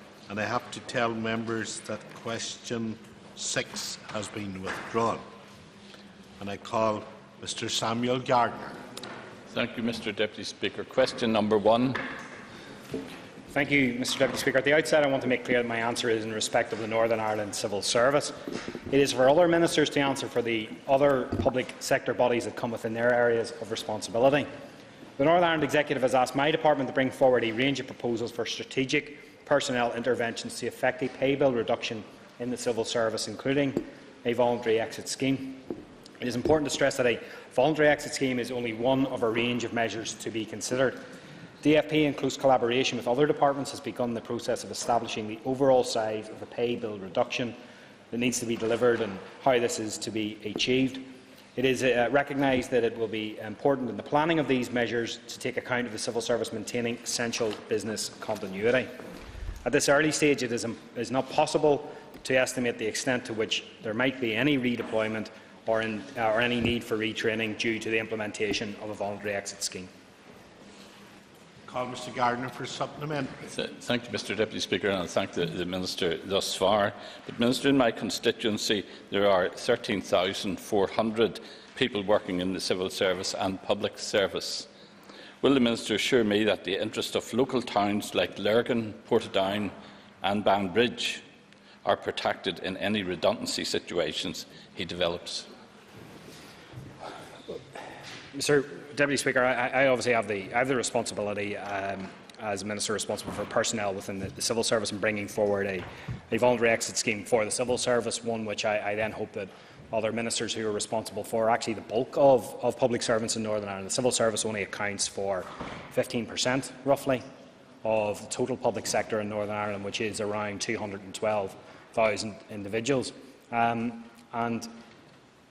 And I have to tell members that question six has been withdrawn. And I call Mr Samuel Gardiner. Thank you, Mr Deputy Speaker. Question number one. Thank you, Mr Deputy Speaker. At the outset, I want to make clear that my answer is in respect of the Northern Ireland Civil Service. It is for other ministers to answer for the other public sector bodies that come within their areas of responsibility. The Northern Ireland Executive has asked my department to bring forward a range of proposals for strategic personnel interventions to effect a pay bill reduction in the civil service, including a voluntary exit scheme. It is important to stress that a voluntary exit scheme is only one of a range of measures to be considered. DFP, in close collaboration with other departments, has begun the process of establishing the overall size of the pay bill reduction that needs to be delivered and how this is to be achieved. It is uh, recognised that it will be important in the planning of these measures to take account of the civil service maintaining essential business continuity. At this early stage, it is, is not possible to estimate the extent to which there might be any redeployment or, in, uh, or any need for retraining due to the implementation of a voluntary exit scheme. Call Mr Gardiner for supplement. Thank you, Mr Deputy Speaker, and I thank the, the, Minister thus far. But, Minister, in my constituency there are 13,400 people working in the civil service and public service. Will the Minister assure me that the interests of local towns like Lurgan, Portadown and Banbridge are protected in any redundancy situations he develops? Mr Deputy Speaker, I, I, obviously have the, I have the responsibility um, as Minister responsible for personnel within the, the, civil service and bringing forward a, a, voluntary exit scheme for the civil service, one which I, I, then hope that other ministers who are responsible for actually the bulk of, of public servants in Northern Ireland. The civil service only accounts for 15% roughly of the total public sector in Northern Ireland, which is around 212,000 individuals. Um, and